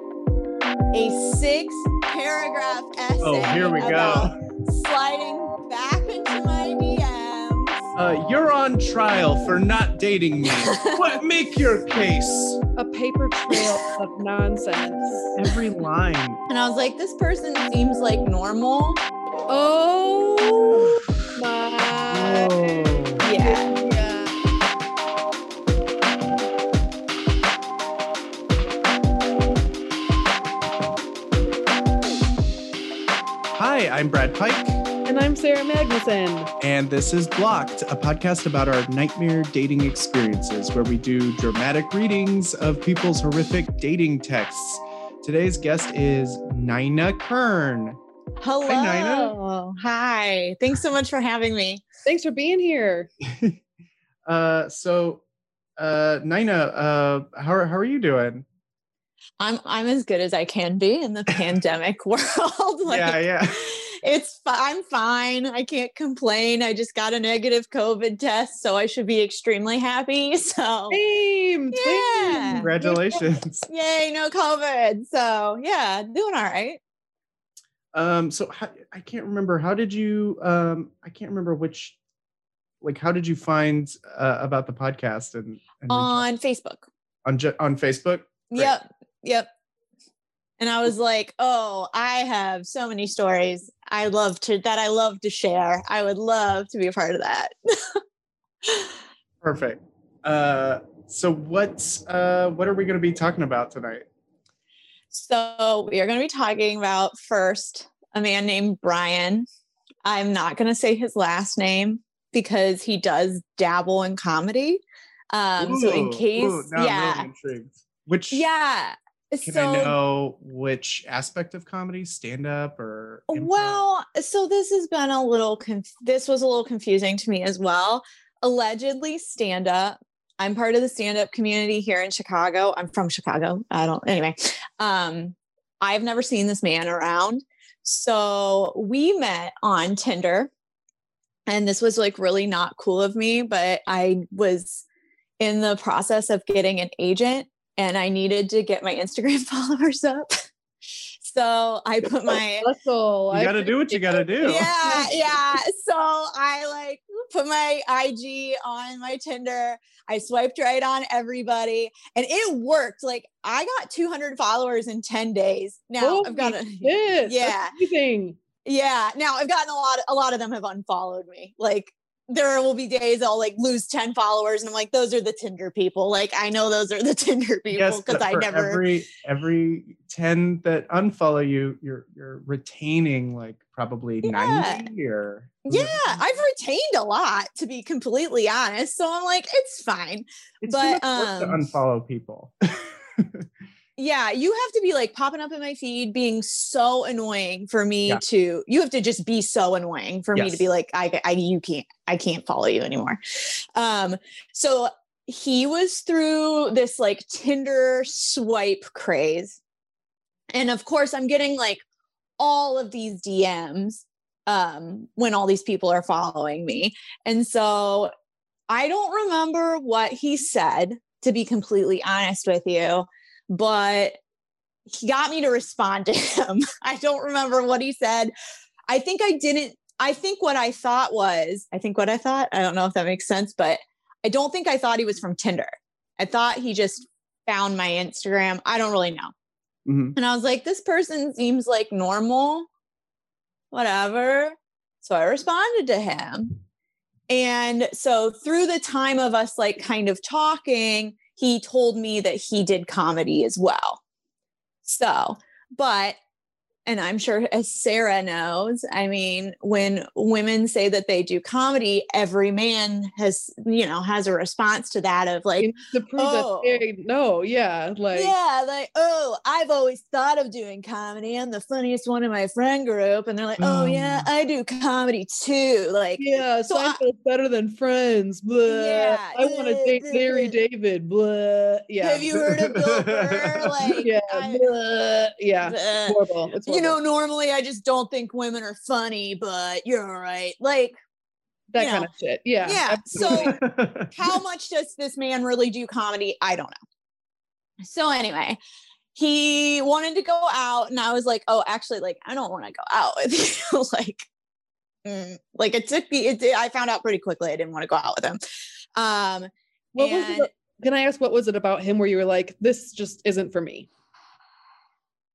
A six paragraph essay. Oh, here we go. Sliding back into my DMs. Uh, you're on trial for not dating me. what? Make your case. A paper trail of nonsense. Every line. And I was like, this person seems like normal. Oh my. Yeah. Yeah. Hi, I'm Brad Pike, And I'm Sarah Magnuson. and this is Blocked, a podcast about our nightmare dating experiences where we do dramatic readings of people's horrific dating texts. Today's guest is Nina Kern. Hello. Nina. Hi. Thanks so much for having me. Thanks for being here. Uh, so, uh, Nina, uh, how, how are you doing? I'm I'm as good as I can be in the pandemic world. like, yeah, yeah. It's I'm fine. I can't complain. I just got a negative COVID test, so I should be extremely happy. So Same. Yeah. Congratulations. yay, no COVID. So yeah, doing all right. Um, so how, I can't remember. How did you? Um, I can't remember which. Like, how did you find uh, about the podcast and, and? On Facebook. on ju- on Facebook? Great. Yep. Yep. And I was like, oh, I have so many stories I love to that I love to share. I would love to be a part of that. Perfect. Uh, so what's uh, what are we going to be talking about tonight? So we are going to be talking about first a man named Brian. I'm not going to say his last name because he does dabble in comedy. Um, so in case, ooh, yeah, really intrigued. Which yeah. Can so I know which aspect of comedy, stand up or? improv? Well, so this has been a little conf- this was a little confusing to me as well. Allegedly stand up. I'm part of the stand up community here in Chicago. I'm from Chicago. I don't anyway. Um I've never seen this man around. So we met on Tinder. And this was like really not cool of me, but I was in the process of getting an agent and I needed to get my Instagram followers up. So I put my Hustle. you got to do what you got to do. yeah, yeah. So I like put my IG on my Tinder. I swiped right on everybody and it worked. Like I got 200 followers in 10 days. Now I've got a shit, Yeah. yeah. Now I've gotten a lot a lot of them have unfollowed me. Like there will be days I'll like lose 10 followers and I'm like, those are the Tinder people. Like I know those are the Tinder people because but I never every every ten that unfollow you, you're you're retaining like probably Yeah. ninety or Yeah, I've retained a lot to be completely honest. So I'm like, it's fine. It's but, work to um, unfollow people. Yeah, you have to be like popping up in my feed, being so annoying for me Yeah. to. You have to just be so annoying for me to be like, I, I, you can't, I can't follow you anymore. Um, so he was through this like Tinder swipe craze, and of course, I'm getting like all of these DMs um, when all these people are following me, and so I don't remember what he said. To be completely honest with you, but he got me to respond to him. I don't remember what he said. I think I didn't. I think what I thought was, I think what I thought, I don't know if that makes sense, but I don't think I thought he was from Tinder. I thought he just found my Instagram. I don't really know. Mhm. And I was like, this person seems like normal, whatever. So I responded to him. And so through the time of us like kind of talking, he told me that he did comedy as well. So, but and I'm sure as Sarah knows, I mean, when women say that they do comedy, every man has, you know, has a response to that of like, to prove oh. that they no, yeah, like yeah, like, oh, I've always thought of doing comedy. I'm the funniest one in my friend group. And they're like, oh, yeah, Um. I do comedy too. Like, yeah, So I- feel better than Friends. Blah. Yeah, I want to date Larry. David. Blah. Yeah. have you heard of Bill Burr? Like, yeah, I- yeah. Horrible. It's horrible. You know, normally I just don't think women are funny, but you're all right. Like, that kind know. of shit. Yeah. yeah. So how much does this man really do comedy? I don't know. So anyway, he wanted to go out, and I was like, "Oh, actually, like I don't want to go out with you." like, mm, like it took me. It did, I found out pretty quickly I didn't want to go out with him. Um, what was and it? Can I ask what was it about him where you were like, this just isn't for me?